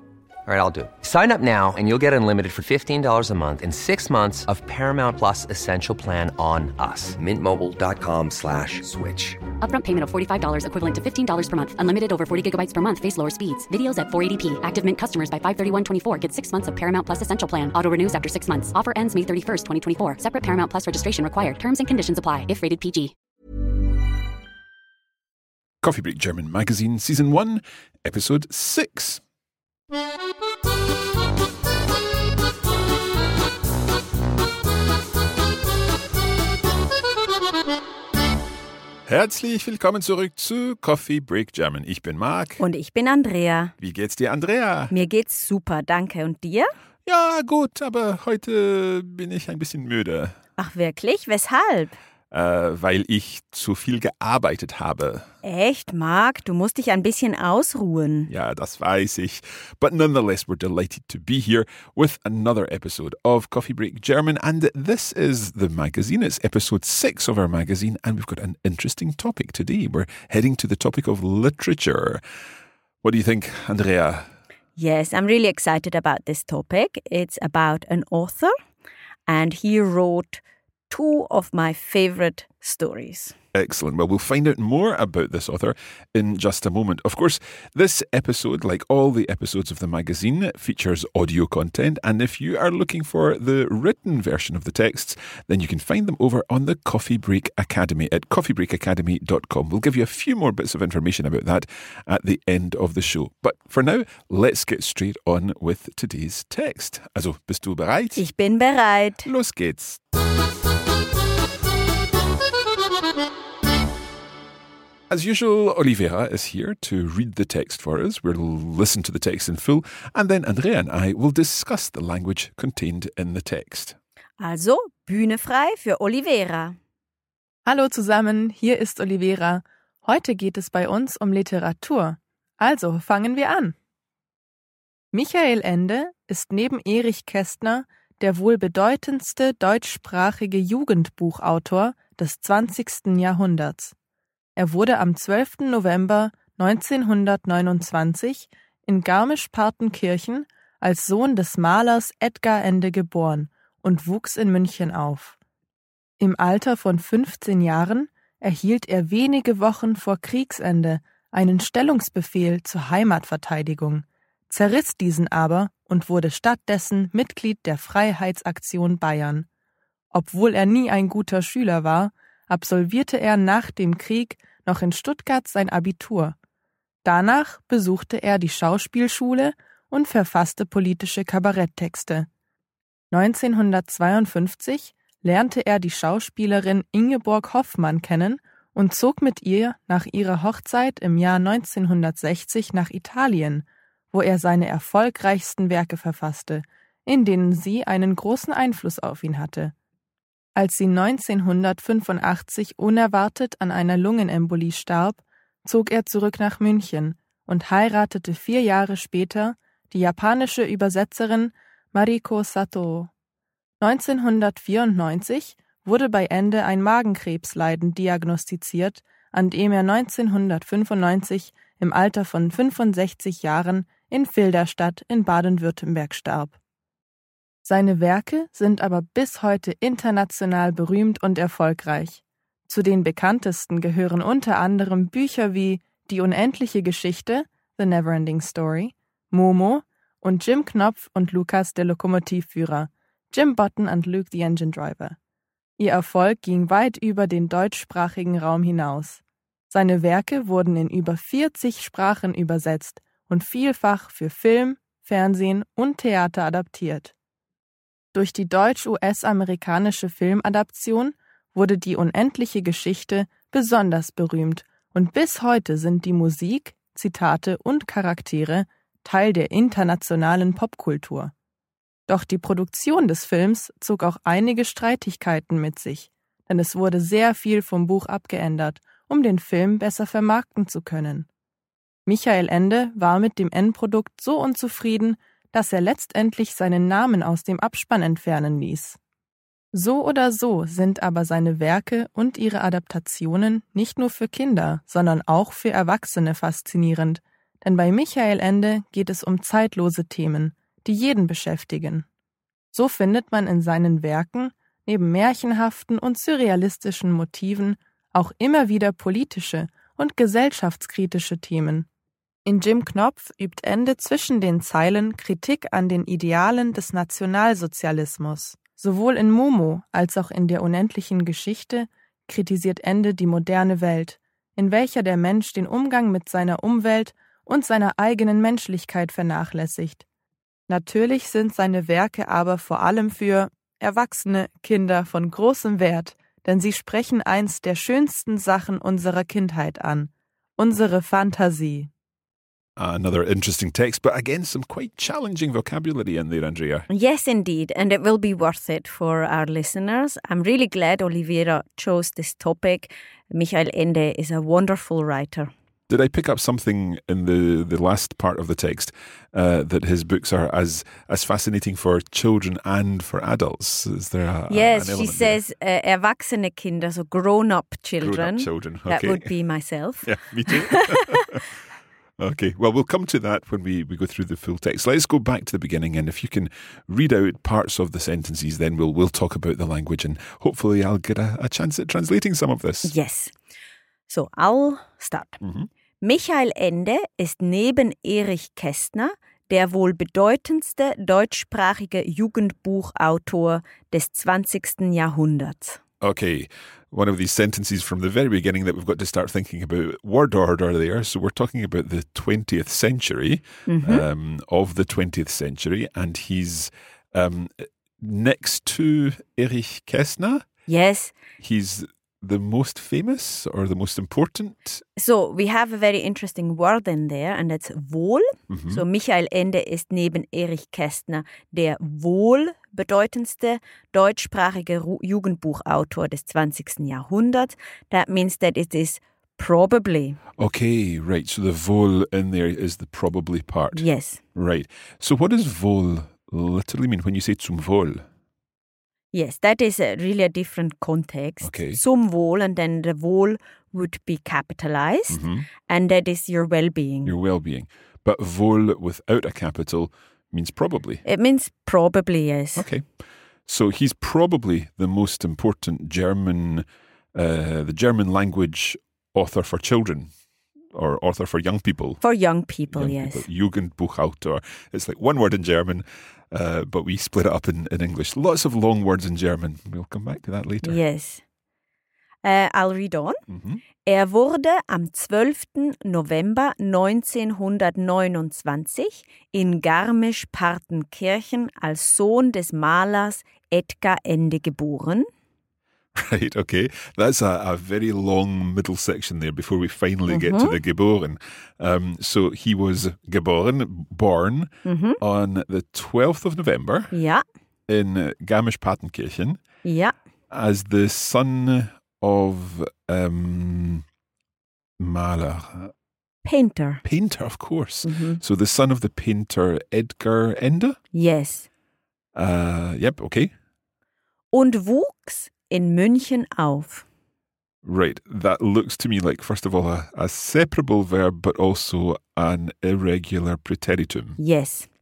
All right, I'll do it. Sign up now and you'll get unlimited for $15 a month in six months of Paramount Plus Essential Plan on us. Mintmobile.com slash switch. Upfront payment of $45 equivalent to $15 per month. Unlimited over 40 gigabytes per month. Face lower speeds. Videos at 480p. Active Mint customers by 531.24 get six months of Paramount Plus Essential Plan. Auto renews after six months. Offer ends May 31st, 2024. Separate Paramount Plus registration required. Terms and conditions apply if rated PG. Coffee Break German Magazine, Season 1, Episode 6. Herzlich willkommen zurück zu Coffee Break German. Ich bin Marc. Und ich bin Andrea. Wie geht's dir, Andrea? Mir geht's super, danke. Und dir? Ja, gut, aber heute bin ich ein bisschen müde. Ach wirklich? Weshalb? Äh, weil ich zu viel gearbeitet habe. Echt, Marc? Du musst dich ein bisschen ausruhen. Ja, das weiß ich. But nonetheless, we're delighted to be here with another episode of Coffee Break German. And this is the magazine. It's episode six of our magazine. And we've got an interesting topic today. We're heading to the topic of literature. What do you think, Andrea? Yes, I'm really excited about this topic. It's about an author, and he wrote two of my favorite stories. Excellent. Well, we'll find out more about this author in just a moment. Of course, this episode, like all the episodes of the magazine, features audio content. And if you are looking for the written version of the texts, then you can find them over on the Coffee Break Academy at coffeebreakacademy.com. We'll give you a few more bits of information about that at the end of the show. But for now, let's get straight on with today's text. Also, bist du bereit? Ich bin bereit. Los geht's. As usual, Olivera is here to read the text for us. We'll listen to the text in full, and then Andrea and I will discuss the language contained in the text. Also, Bühne frei für Olivera. Hallo zusammen, hier ist Olivera. Heute geht es bei uns um Literatur. Also fangen wir an. Michael Ende ist neben Erich Kästner der wohl bedeutendste deutschsprachige Jugendbuchautor des 20. Jahrhunderts. Er wurde am 12. November 1929 in Garmisch-Partenkirchen als Sohn des Malers Edgar Ende geboren und wuchs in München auf. Im Alter von 15 Jahren erhielt er wenige Wochen vor Kriegsende einen Stellungsbefehl zur Heimatverteidigung, zerriss diesen aber und wurde stattdessen Mitglied der Freiheitsaktion Bayern. Obwohl er nie ein guter Schüler war, absolvierte er nach dem Krieg noch in Stuttgart sein Abitur. Danach besuchte er die Schauspielschule und verfasste politische Kabaretttexte. 1952 lernte er die Schauspielerin Ingeborg Hoffmann kennen und zog mit ihr nach ihrer Hochzeit im Jahr 1960 nach Italien, wo er seine erfolgreichsten Werke verfasste, in denen sie einen großen Einfluss auf ihn hatte. Als sie 1985 unerwartet an einer Lungenembolie starb, zog er zurück nach München und heiratete vier Jahre später die japanische Übersetzerin Mariko Sato. 1994 wurde bei Ende ein Magenkrebsleiden diagnostiziert, an dem er 1995 im Alter von 65 Jahren in Filderstadt in Baden-Württemberg starb. Seine Werke sind aber bis heute international berühmt und erfolgreich. Zu den bekanntesten gehören unter anderem Bücher wie Die unendliche Geschichte, The Neverending Story, Momo und Jim Knopf und Lukas der Lokomotivführer, Jim Button and Luke the Engine Driver. Ihr Erfolg ging weit über den deutschsprachigen Raum hinaus. Seine Werke wurden in über 40 Sprachen übersetzt und vielfach für Film, Fernsehen und Theater adaptiert. Durch die deutsch-US-amerikanische Filmadaption wurde die unendliche Geschichte besonders berühmt und bis heute sind die Musik, Zitate und Charaktere Teil der internationalen Popkultur. Doch die Produktion des Films zog auch einige Streitigkeiten mit sich, denn es wurde sehr viel vom Buch abgeändert, um den Film besser vermarkten zu können. Michael Ende war mit dem Endprodukt so unzufrieden, dass er letztendlich seinen Namen aus dem Abspann entfernen ließ. So oder so sind aber seine Werke und ihre Adaptationen nicht nur für Kinder, sondern auch für Erwachsene faszinierend, denn bei Michael Ende geht es um zeitlose Themen, die jeden beschäftigen. So findet man in seinen Werken neben märchenhaften und surrealistischen Motiven auch immer wieder politische und gesellschaftskritische Themen. In Jim Knopf übt Ende zwischen den Zeilen Kritik an den Idealen des Nationalsozialismus. Sowohl in Momo als auch in der unendlichen Geschichte kritisiert Ende die moderne Welt, in welcher der Mensch den Umgang mit seiner Umwelt und seiner eigenen Menschlichkeit vernachlässigt. Natürlich sind seine Werke aber vor allem für erwachsene Kinder von großem Wert, denn sie sprechen eins der schönsten Sachen unserer Kindheit an, unsere Fantasie. Another interesting text, but again, some quite challenging vocabulary in there, Andrea. Yes, indeed, and it will be worth it for our listeners. I'm really glad Oliveira chose this topic. Michael Ende is a wonderful writer. Did I pick up something in the, the last part of the text uh, that his books are as as fascinating for children and for adults? Is there a, yes, an she says uh, erwachsene Kinder, so grown-up children. Grown-up children, That okay. would be myself. Yeah, me too. okay, well, we'll come to that when we, we go through the full text. Let's go back to the beginning, and if you can read out parts of the sentences, then we'll we'll talk about the language, and hopefully, I'll get a, a chance at translating some of this. Yes. So, I'll start. Mhm. Michael Ende ist neben Erich Kästner der wohl bedeutendste deutschsprachige Jugendbuchautor des 20. Jahrhunderts. Okay, one of these sentences from the very beginning that we've got to start thinking about word order there. So we're talking about the 20th century, um, of the 20th century, and he's um, next to Erich Kästner. Yes. He's the most famous or the most important. So, we have a very interesting word in there, and that's wohl. Mm-hmm. So, Michael Ende ist neben Erich Kästner der wohl bedeutendste deutschsprachige Ru- Jugendbuchautor des 20. Jahrhunderts. That means that it is probably. Okay, right. So the wohl in there is the probably part. Yes. Right. So what does wohl literally mean when you say zum Wohl? Yes, that is a really a different context. Okay. Zum Wohl, and then the Wohl would be capitalized, and that is your well being. Your well-being. But wohl without a capital means probably. It means probably, yes. Okay. So he's probably the most important German, uh, the German language author for children or author for young people. For young people, Young yes. people. Jugendbuchautor. It's like one word in German, uh, but we split it up in, in English. Lots of long words in German. We'll come back to that later. Yes. Uh, I'll read on. Mhm. Er wurde am 12. November 1929 in Garmisch-Partenkirchen als Sohn des Malers Edgar Ende geboren. Right, okay. That's a, a very long middle section there before we finally get to the geboren. Um, so he was geboren, born on the 12th of November yeah. in Garmisch-Partenkirchen ja, as the son of um, Maler, Painter. painter, of course. So the son of the painter Edgar Ende. Yes. Uh, yep, okay. Und wuchs in München auf. Right. That looks to me like, first of all, a, a separable verb, but also an irregular preteritum. Yes.